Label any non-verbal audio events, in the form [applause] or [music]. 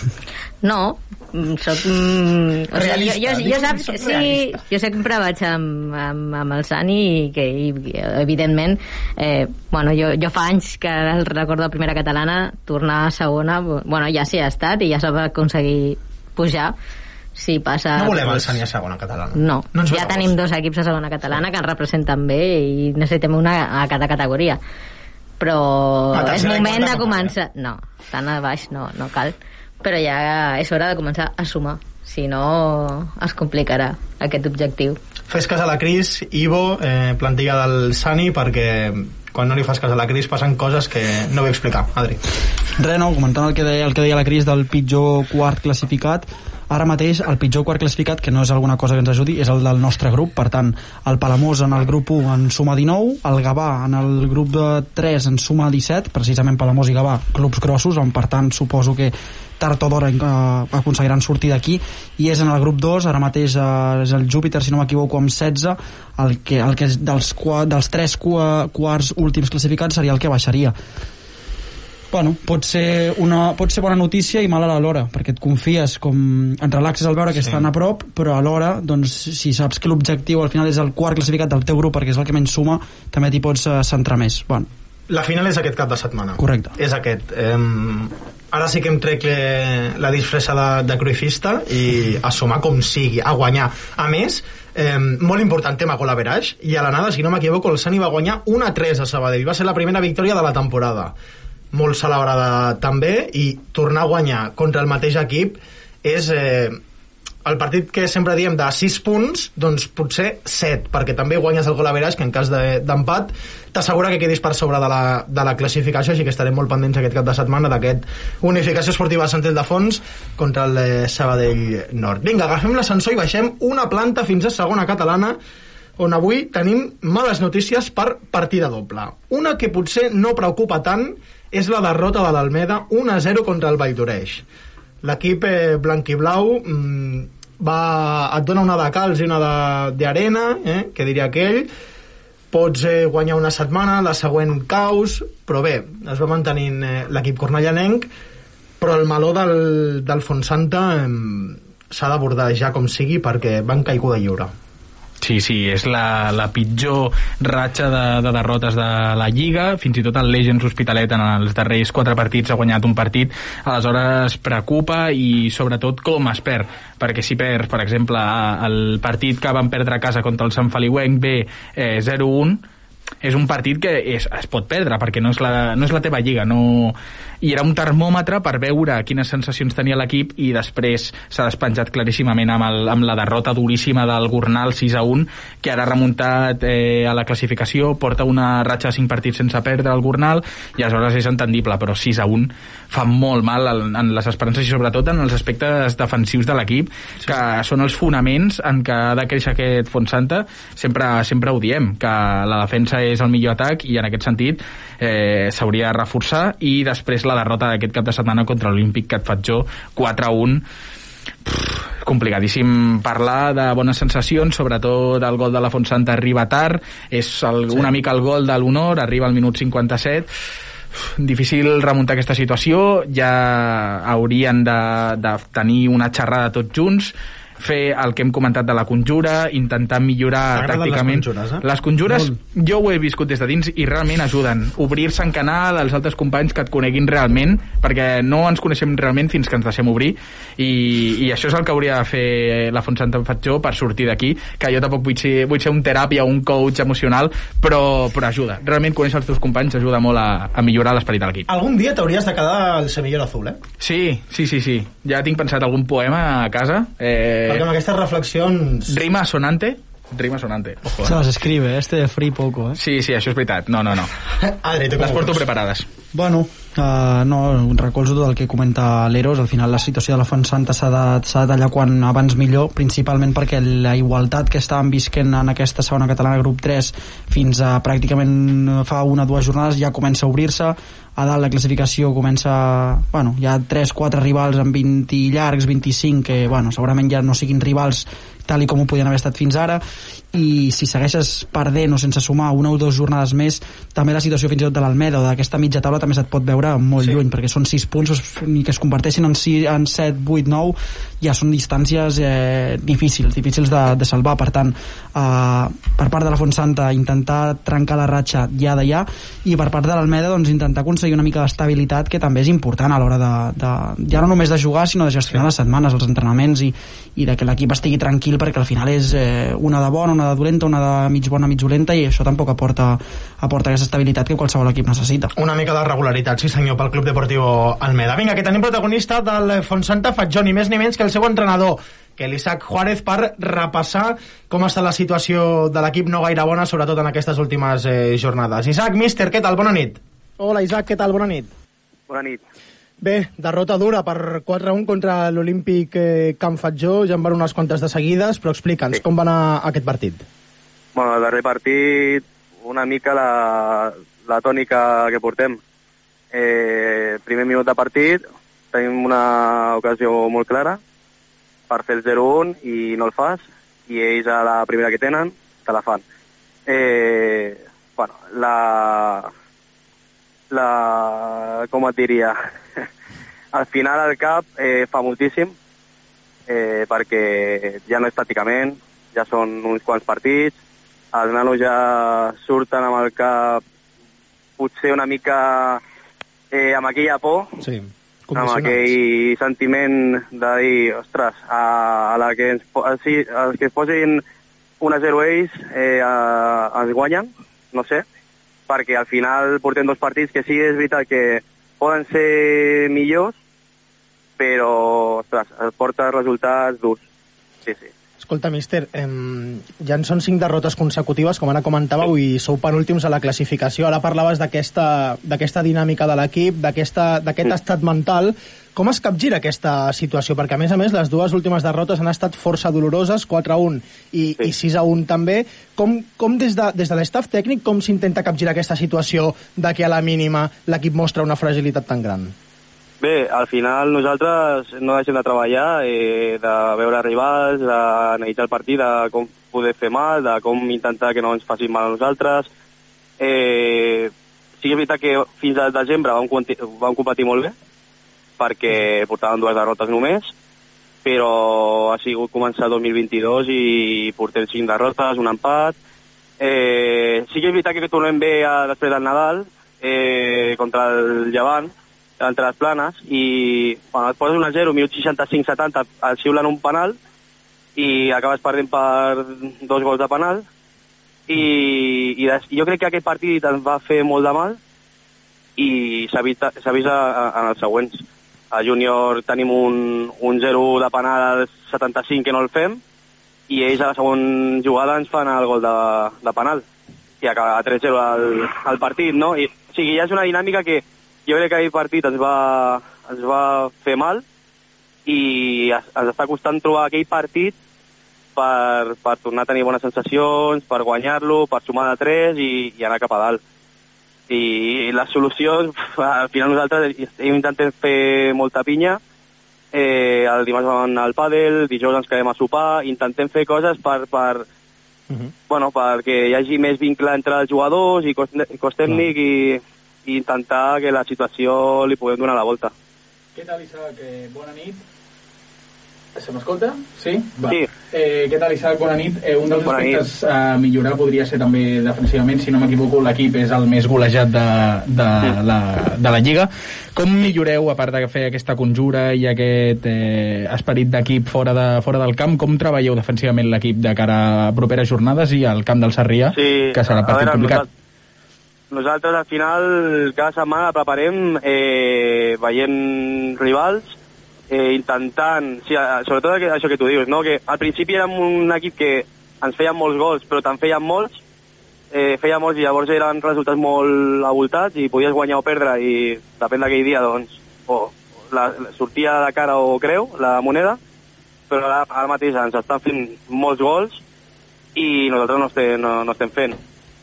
no, mm, soc... Mm, o sigui, jo, jo, jo, saps, sí, realista. jo sempre vaig amb, amb, amb el Sani i que, i, evidentment, eh, bueno, jo, jo fa anys que el recordo de primera catalana, tornar a segona, bueno, ja s'hi ha estat i ja s'ha aconseguir pujar si passa... No volem el Sani a segona catalana. No, no ja tenim dos equips a segona catalana que ens representen bé i necessitem una a cada categoria. Però A és moment de no començar... No, tan a baix no, no cal. Però ja és hora de començar a sumar. Si no, es complicarà aquest objectiu. Fes cas a la Cris, Ivo, eh, plantilla del Sani, perquè quan no li fas cas a la Cris passen coses que no vull explicar. Adri. Res, no, comentant el que deia, el que deia la Cris del pitjor quart classificat, ara mateix el pitjor quart classificat, que no és alguna cosa que ens ajudi, és el del nostre grup, per tant, el Palamós en el grup 1 en suma 19, el Gavà en el grup de 3 en suma 17, precisament Palamós i Gavà, clubs grossos, on per tant suposo que tard o d'hora eh, aconseguiran sortir d'aquí. I és en el grup 2, ara mateix eh, és el Júpiter, si no m'equivoco, amb 16 el que, el que és dels, dels tres qua, quarts últims classificats seria el que baixaria Bueno, pot ser, una, pot ser bona notícia i mala alhora, perquè et confies com... et relaxes al veure que Sí. estan a prop, però alhora, doncs, si saps que l'objectiu al final és el quart classificat del teu grup perquè és el que menys suma, també t'hi pots eh, centrar més. Bueno, La final és aquest cap de setmana. Correcte. És aquest. Eh, ara sí que em trec eh, la disfressa de, de cruifista i a sumar com sigui, a guanyar. A més, eh, molt important tema gol average, i a l'anada, si no m'equivoco, el Sani va guanyar 1-3 a Sabadell. Va ser la primera victòria de la temporada. Molt celebrada també, i tornar a guanyar contra el mateix equip és... Eh, el partit que sempre diem de 6 punts, doncs potser 7, perquè també guanyes el gol a veràs, que en cas de- d'empat t'assegura que quedis per sobre de la, de la classificació, així que estarem molt pendents aquest cap de setmana d'aquest Unificació Esportiva Sant Ildefons contra el eh, Sabadell Nord. Vinga, agafem l'ascensor i baixem una planta fins a segona catalana, on avui tenim males notícies per partida doble. Una que potser no preocupa tant és la derrota de l'Almeda 1-0 contra el Valldoreix. L'equip eh, blanquiblau mm, va, et dona una de calç i una d'arena, eh, que diria aquell, pots eh, guanyar una setmana, la següent caus, però bé, es va mantenint eh, l'equip cornellanenc, però el meló del, del Fontsanta eh, s'ha d'abordar ja com sigui perquè van caiguda lliure. Sí, sí, és la, la pitjor ratxa de, de derrotes de la Lliga. Fins i tot el Legends Hospitalet en els darrers quatre partits ha guanyat un partit. Aleshores preocupa i sobretot com es perd. Perquè si perds, per exemple, el partit que van perdre a casa contra el Sant Feliuenc B eh, 0-1, és un partit que és, es pot perdre perquè no és, la, no és la teva lliga no... i era un termòmetre per veure quines sensacions tenia l'equip i després s'ha despenjat claríssimament amb, el, amb la derrota duríssima del Gornal 6 a 1 que ara ha remuntat eh, a la classificació porta una ratxa de 5 partits sense perdre el Gornal i aleshores és entendible però 6 a 1 fa molt mal en, en les esperances i sobretot en els aspectes defensius de l'equip sí. que són els fonaments en què ha de créixer aquest Fontsanta sempre, sempre ho diem que la defensa és el millor atac i en aquest sentit eh, s'hauria de reforçar i després la derrota d'aquest cap de setmana contra l'Olímpic que et faig jo 4 a 1 Pff, complicadíssim parlar de bones sensacions, sobretot el gol de la Fontsanta arriba tard, és el, sí. una mica el gol de l'honor, arriba al minut 57, Uf, difícil remuntar aquesta situació, ja haurien de, de tenir una xerrada tots junts, fer el que hem comentat de la conjura, intentar millorar T'agraden les tàcticament. conjures, eh? Les conjures, jo ho he viscut des de dins i realment ajuden. Obrir-se en canal als altres companys que et coneguin realment, perquè no ens coneixem realment fins que ens deixem obrir, i, i això és el que hauria de fer la Fontsanta Fatjó per sortir d'aquí, que jo tampoc vull ser, vull ser un teràpia o un coach emocional, però, però ajuda. Realment conèixer els teus companys ajuda molt a, a millorar l'esperit de l'equip. Algun dia t'hauries de quedar el semillero azul, eh? Sí, sí, sí, sí. Ja tinc pensat algun poema a casa. Eh, Perquè amb aquestes reflexions... Rima sonante. Rima sonante. Ojo, Se eh? las escribe, este de free poco, eh? Sí, sí, això és veritat. No, no, no. Adri, tu com Les porto preparades. Bueno, uh, no, recolzo tot el que comenta l'Eros, al final la situació de la Font Santa s'ha de, de tallar quan abans millor, principalment perquè la igualtat que estàvem visquent en aquesta segona catalana grup 3 fins a pràcticament fa una o dues jornades ja comença a obrir-se, a dalt la classificació comença... Bueno, hi ha 3-4 rivals amb 20 llargs, 25, que bueno, segurament ja no siguin rivals tal i com ho podien haver estat fins ara i si segueixes perdent o sense sumar una o dues jornades més també la situació fins i tot de l'Almeda o d'aquesta mitja taula també se't pot veure molt Sí. sí. lluny perquè són 6 punts ni que es converteixin en, 6, en 7, 8, 9 ja són distàncies eh, difícils difícils de, de salvar per tant eh, per part de la Fontsanta intentar trencar la ratxa ja de ja i per part de l'Almeda doncs, intentar aconseguir una mica d'estabilitat que també és important a l'hora de, de, ja no només de jugar sinó de gestionar les setmanes, els entrenaments i, i de que l'equip estigui tranquil perquè al final és eh, una de bona, una de dolenta, una de mig bona, mig dolenta i això tampoc aporta, aporta aquesta estabilitat que qualsevol equip necessita. Una mica de regularitat, sí senyor, pel Club Deportivo Almeda. Vinga, que tenim protagonista del Fontsanta Fatjó, ni més ni menys que el seu entrenador, que l'Isaac Juárez, per repassar com està la situació de l'equip no gaire bona, sobretot en aquestes últimes eh, jornades. Isaac, míster, què tal? Bona nit. Hola, Isaac, què tal? Bona nit. Bona nit. Bé, derrota dura per 4-1 contra l'Olímpic eh, Can Fatjó, ja en van unes quantes de seguides, però explica'ns, Sí. com va anar aquest partit? Bueno, el darrer partit, una mica la, la tònica que portem. Eh, primer minut de partit, tenim una ocasió molt clara per fer el 0-1 i no el fas, i ells a la primera que tenen te la fan. Eh, bueno, la, la... com et diria? [laughs] al final al cap eh, fa moltíssim, eh, perquè ja no és tàcticament, ja són uns quants partits, els nanos ja surten amb el cap potser una mica eh, amb aquella por, Sí, amb aquell sentiment de dir, ostres, a, a la que ens, po- sí, els que es posin 1-0 ells eh, a, ens guanyen, no sé, perquè al final portem dos partits que sí és veritat que poden ser millors, però, ostres, es porta resultats durs. Sí, sí. Escolta, míster, em, ja en són cinc derrotes consecutives, com ara comentàveu, i sou penúltims a la classificació. Ara parlaves d'aquesta dinàmica de l'equip, d'aquest estat mental. Com es capgira aquesta situació? Perquè, a més a més, les dues últimes derrotes han estat força doloroses, 4-1 i, i 6-1 també. Com, com des de, des de l'estaf tècnic, com s'intenta capgirar aquesta situació de que a la mínima l'equip mostra una fragilitat tan gran? Bé, al final nosaltres no deixem de treballar, eh, de veure rivals, d'analitzar el partit, de com poder fer mal, de com intentar que no ens facin mal a nosaltres. Eh, sí que és veritat que fins al desembre vam, vam competir molt bé, perquè portàvem dues derrotes només, però ha sigut començar el 2022 i portem cinc derrotes, un empat. Eh, sí que és veritat que tornem bé a, després del Nadal, eh, contra el Llevant, entre les planes, i quan et poses 1 a 0, minut 65-70, et xiulen un penal, i acabes perdent per dos gols de penal, i, i des, jo crec que aquest partit ens va fer molt de mal, i s'ha vist, vist en els següents. A júnior tenim un, un 0 de penal al 75 que no el fem, i ells a la segona jugada ens fan el gol de, de penal i acaba 3-0 al, al partit, no? I, o sigui, ja és una dinàmica que jo crec que aquell partit ens va, ens va fer mal i es- ens està costant trobar aquell partit per, per tornar a tenir bones sensacions, per guanyar-lo, per sumar de 3 i, i anar cap a dalt. I les solucions, pf, al final nosaltres hem intentat fer molta pinya, eh, el dimarts vam anar al pàdel, dijous ens quedem a sopar, intentem fer coses per, per, bueno, perquè hi hagi més vincle entre els jugadors i cos, cos tècnic i, i intentar que la situació li puguem donar la volta. Què tal, Isaac? Bona nit. Se m'escolta? Sí? Va. Sí. Eh, què tal, Isaac? Bona nit. Eh, un dels Bona nit. aspectes a millorar podria ser també defensivament, si no m'equivoco, l'equip és el més golejat de, de, la, de la Lliga. Com milloreu, a part de fer aquesta conjura i aquest eh, esperit d'equip fora, de, fora del camp, com treballeu defensivament l'equip de cara a properes jornades i al camp del Sarrià, Sí, que serà partit veure, complicat? Nosaltres, nosaltres al final cada setmana preparem eh, veient rivals, eh, intentant, sí, sobretot això que tu dius, no? que al principi érem un equip que ens feien molts gols, però te'n feien molts, eh, feia molts i llavors eren resultats molt avoltats i podies guanyar o perdre i depèn d'aquell dia, doncs, o la, la, sortia de cara o creu la moneda, però ara, ara mateix ens estan fent molts gols i nosaltres no estem, no, no estem fent.